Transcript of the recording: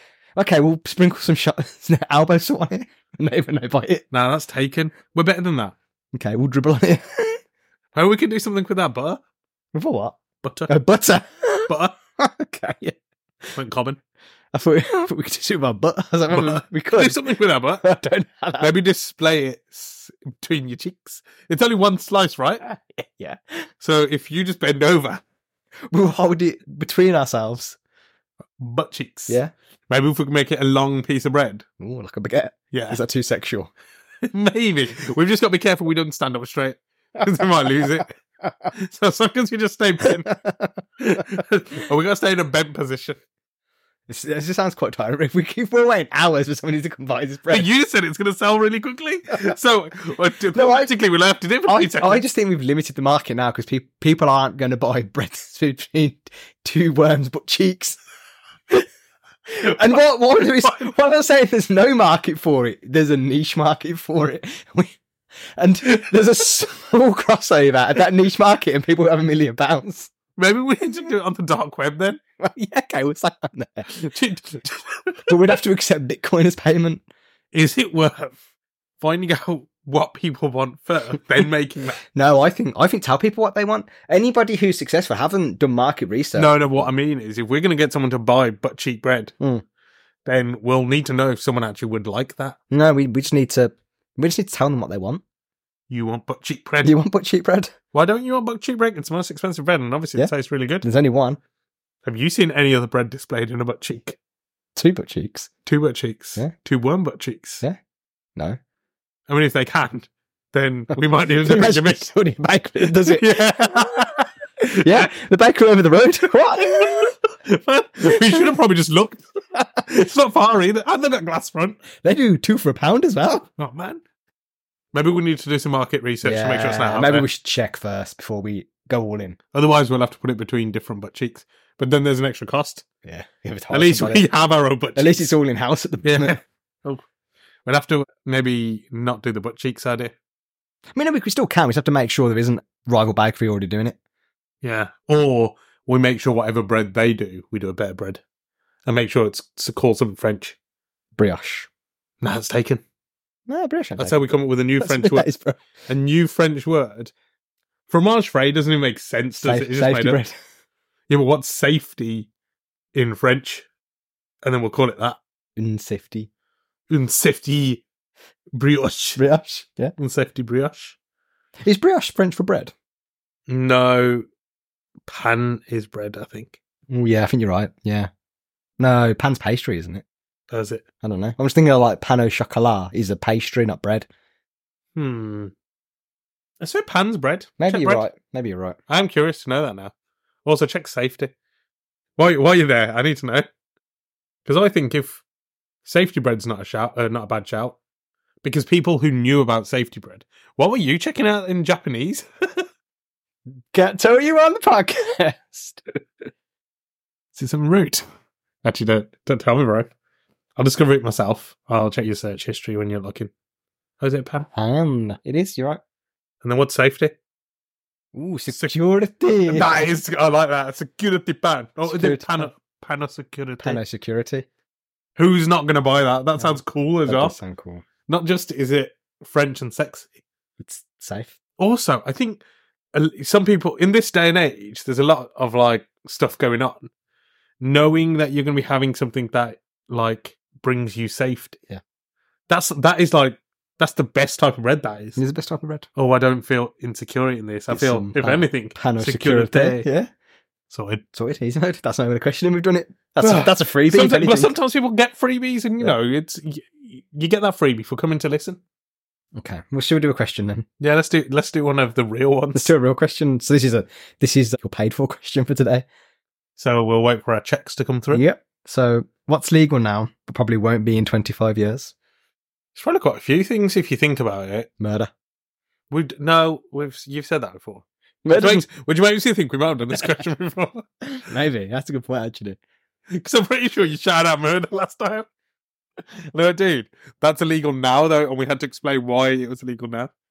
Okay, we'll sprinkle some sh- elbow salt on it. Not even know about it. Nah, that's taken. We're better than that. Okay, we'll dribble on it. Oh, we could do something with that butter. With a what? Butter. Oh, butter. butter. okay, yeah. Went common. I thought, I thought we could just do it with our butter. I was like, well, Butter. we Do could. something with that butter. I don't know. how Maybe display it s- between your cheeks. It's only one slice, right? that- yeah. So if you just bend over, We'll hold it between ourselves. butt cheeks. Yeah. Maybe if we could make it a long piece of bread. Ooh, like a baguette. Yeah. Is that too sexual? Maybe. We've just got to be careful we don't stand up straight. Because we might lose it. So sometimes we just stay bent. or we got to stay in a bent position. This, this just sounds quite tiring. If we keep we're waiting hours for somebody to come buy this But bread, you said it's going to sell really quickly. So well, t- No, I- practically, we'll have to do it for I, three seconds. I just think we've limited the market now because pe- people aren't going to buy bread that's between two worms but cheeks. And what what there is what I'm saying there's no market for it. There's a niche market for it. We, and there's a small crossover at that niche market, and people have a million pounds. Maybe we need to do it on the dark web then. Well, yeah, okay, we'll sign on there. Dude, But we'd have to accept Bitcoin as payment. Is it worth finding out what people want first, then making that? No, I think I think tell people what they want. Anybody who's successful haven't done market research. No, no, what I mean is if we're going to get someone to buy butt cheek bread, Hmm. then we'll need to know if someone actually would like that. no, we, we just need to we just need to tell them what they want. You want butt cheek bread? Do you want but cheap bread? Why don't you want buck cheek bread? It's the most expensive bread, and obviously Yeah. it tastes really good. There's only one, Have you seen any other bread displayed in a butt cheek? two butt cheeks. Two butt cheeks, Yeah. two worm butt cheeks. Yeah. No, I mean, if they can, then we might need a different Imagine gimmick. somebody in a bakery that does it? Yeah. yeah, the bakery over the road. what? we should have probably just looked. it's not far either. And then at glass front. They do two for a pound as well. Oh man, Maybe we need to do some market research to make sure it's Yeah, not out Maybe there. we should check first before we go all in. Otherwise, we'll have to put it between different butt cheeks. But then there's an extra cost. Yeah. Give it At least somebody. we have our own butt cheeks. At least it's all in house at the moment. Yeah. oh. We'd have to maybe not do the butt cheeks idea. I mean, we still can. We just have to make sure there isn't rival bakery already doing it. Yeah. Or we make sure whatever bread they do, we do a better bread. And make sure it's, it's called something French. Brioche. Nah, it's taken. No, brioche. I'd That's say. how we come up with a new That's French what word. that is, bro. A new French word. Fromage frais doesn't even make sense, does Safe- it? It's just made safety up. bread. Yeah, but what's safety in French? And then we'll call it that. In Mm, safety. Une safety brioche. Brioche. Yeah. Une safety brioche. Is brioche French for bread? No, pan is bread, I Mm, think. Oh, yeah, I think you're right. Yeah. No, pan's pastry, isn't it? Does it? I don't know. I was thinking of like pan au chocolat is a pastry, not bread. Hmm. I say pan's bread. Maybe Check you're bread. right. Maybe you're right. I'm curious to know that now. Also, check safety. While, while you're there, I need to know. Because I think if safety bread's not a shout, uh, not a bad shout, because people who knew about safety bread, what were you checking out in Japanese? Can't tell you on the podcast. Is it some root? Actually, don't don't tell me, bro. I'll discover it myself. I'll check your search history when you're looking. Oh, is it pan? Pan. It is. You're right. And then what's safety? Ooh, Sec- security. That is, I like that. Security pan. Oh, is it Security pan? Pan security. Pan au security. Who's not going to buy that? That sounds cool as That well. does sound cool. Not just is it French and sexy. It's safe. Also, I think uh, some people in this day and age, there's a lot of like stuff going on. Knowing that you're going to be having something that like brings you safety. Yeah. That's that is like that's the best type of bread that is. It is the best type of bread. Oh, I don't feel insecure in this. I It's feel, some if pan- anything, Pan au Security. security. Yeah. so it So it is. That's not even a question. We've done it. That's a, that's a freebie. if Sometimes, Ah, well, anything. sometimes people get freebies, and you Yeah. know, it's you, you get that freebie for coming to listen. Okay. Well, should we do a question then? Yeah, let's do let's do one of the real Let's ones. do a real question. So this is a this is your paid for question for today. So we'll wait for our checks to come through. Yep. So what's legal now, but probably won't be in 25 years? It's probably quite a few things if you think about it. Murder. We d- no, we've you've said that before. Which Murder. makes, which makes you think we might have done this question before, Maybe that's a good point actually. because I'm pretty sure you shouted out murder last time. No, dude, that's illegal now though, and we had to explain why it was illegal now.